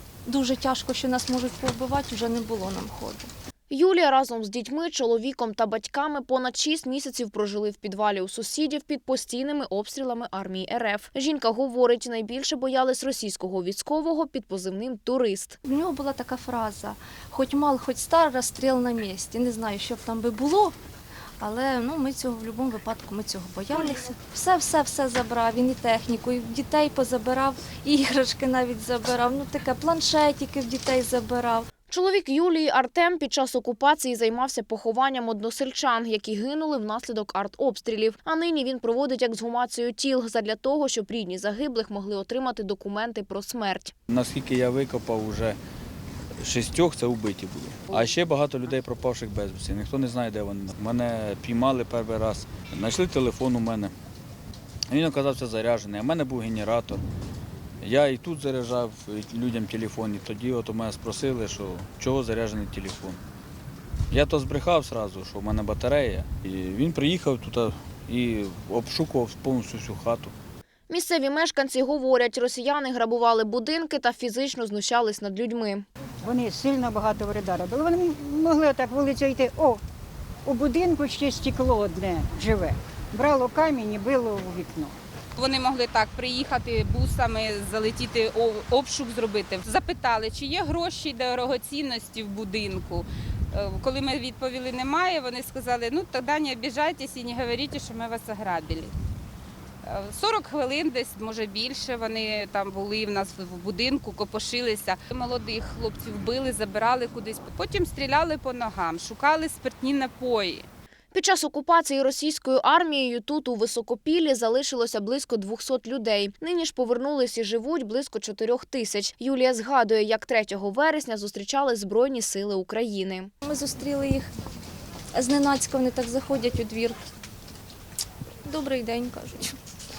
дуже тяжко, що нас можуть повбивати, вже не було нам ходу. Юлія разом з дітьми, чоловіком та батьками понад шість місяців прожили в підвалі у сусідів під постійними обстрілами армії РФ. Жінка говорить, найбільше боялись російського військового під позивним турист. У нього була така фраза: хоч мал, хоч стар, розстріл на місці. Не знаю, що б там би було. Але ну, ми цього в будь-якому випадку ми цього боялися. Все, все, все забрав. Він і техніку, і дітей позабирав, і іграшки навіть забирав. Ну таке планшетики в дітей забирав. Чоловік Юлії Артем під час окупації займався похованням односельчан, які гинули внаслідок артобстрілів. А нині він проводить ексгумацію тіл задля того, щоб рідні загиблих могли отримати документи про смерть. Наскільки я викопав, вже шістьох це вбиті були. А ще багато людей пропавших безвісті. Ніхто не знає, де вони. Мене піймали перший раз, знайшли телефон у мене. Він оказався заряджений. А в мене був генератор. Я і тут заряджав людям телефон, і тоді от у мене спросили, що чого заряджений телефон. Я то збрехав одразу, що в мене батарея. І він приїхав тут і обшукував повністю всю хату. Місцеві мешканці говорять, росіяни грабували будинки та фізично знущались над людьми. Вони сильно багато вреда робили. Вони могли так вулицю йти. О, у будинку ще стекло одне живе. Брало камінь і било у вікно. Вони могли так приїхати бусами, залетіти обшук зробити. Запитали, чи є гроші дорогоцінності в будинку. Е, Коли ми відповіли немає, вони сказали, ну тоді не обіжайтесь і не говоріть, що ми вас ограбили. Е, 40 хвилин десь, може більше, вони там були в нас в будинку, копошилися. Молодих хлопців били, забирали кудись, потім стріляли по ногам, шукали спиртні напої. Під час окупації російською армією тут у високопіллі залишилося близько 200 людей. Нині ж повернулись і живуть близько 4 тисяч. Юлія згадує, як 3 вересня зустрічали Збройні сили України. Ми зустріли їх зненацька, вони так заходять у двір. Добрий день, кажуть.